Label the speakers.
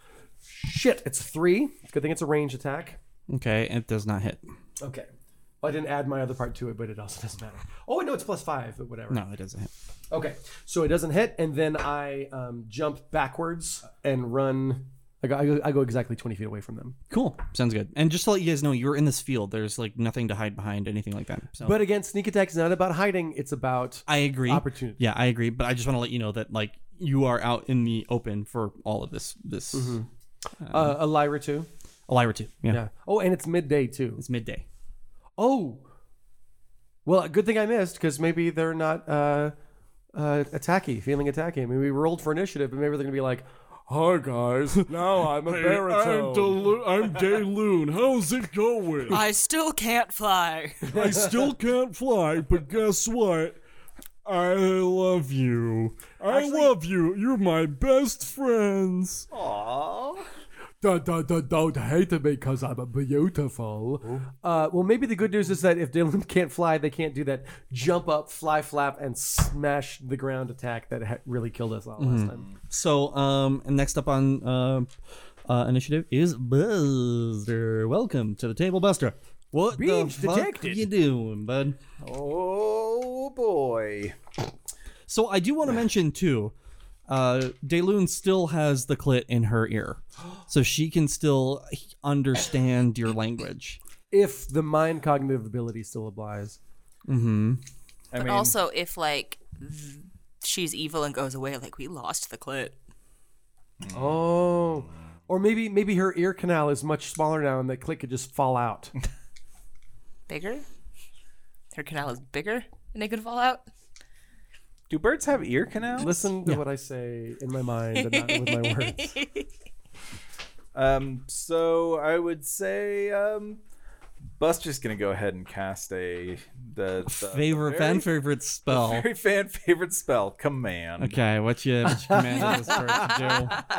Speaker 1: Shit, it's three. Good thing it's a range attack.
Speaker 2: Okay, it does not hit.
Speaker 1: Okay. Well, I didn't add my other part to it, but it also doesn't matter. Oh, no, it's plus five, but whatever.
Speaker 2: No, it doesn't hit.
Speaker 1: Okay, so it doesn't hit, and then I um, jump backwards and run. I go, I, go, I go exactly 20 feet away from them.
Speaker 2: Cool. Sounds good. And just to let you guys know, you're in this field. There's like nothing to hide behind, anything like that. So.
Speaker 1: But again, sneak attack is not about hiding, it's about
Speaker 2: I agree.
Speaker 1: Opportunity.
Speaker 2: Yeah, I agree. But I just want to let you know that like you are out in the open for all of this. This
Speaker 1: uh, a lyra too.
Speaker 2: a liar or two. Yeah.
Speaker 1: Yeah. Oh, and it's midday too.
Speaker 2: it's midday.
Speaker 1: Oh, well, good thing I missed because maybe they're not uh, uh, attacky, feeling attacky. I mean, we rolled for initiative, but maybe they're gonna be like, "Hi guys, now I'm a baritone."
Speaker 3: I'm Dayloon. How's it going?
Speaker 4: I still can't fly.
Speaker 3: I still can't fly, but guess what? I love you. I love you. You're my best friends.
Speaker 1: Don't, don't, don't, don't hate me because I'm a beautiful. Uh, well, maybe the good news is that if Dylan can't fly, they can't do that jump up, fly flap, and smash the ground attack that ha- really killed us all last time.
Speaker 2: So um, and next up on uh, uh, initiative is Buster. Welcome to the table, Buster. What
Speaker 1: Being
Speaker 2: the fuck
Speaker 1: detected.
Speaker 2: you doing, bud?
Speaker 5: Oh boy.
Speaker 2: So I do want to mention too, uh, Dayloon still has the clit in her ear, so she can still understand your language.
Speaker 1: If the mind cognitive ability still applies,
Speaker 5: I
Speaker 4: But
Speaker 5: mean,
Speaker 4: also, if like th- she's evil and goes away, like we lost the clit.
Speaker 1: oh, or maybe maybe her ear canal is much smaller now, and that click could just fall out.
Speaker 4: Bigger? Her canal is bigger and it could fall out?
Speaker 5: do birds have ear canals?
Speaker 1: Listen to what I say in my mind and not with my words.
Speaker 5: Um, so I would say um, Buster's gonna go ahead and cast a the, the
Speaker 2: Favorite fan favorite spell.
Speaker 5: very fan favorite spell, command.
Speaker 2: Okay, what you, what you commanded this bird to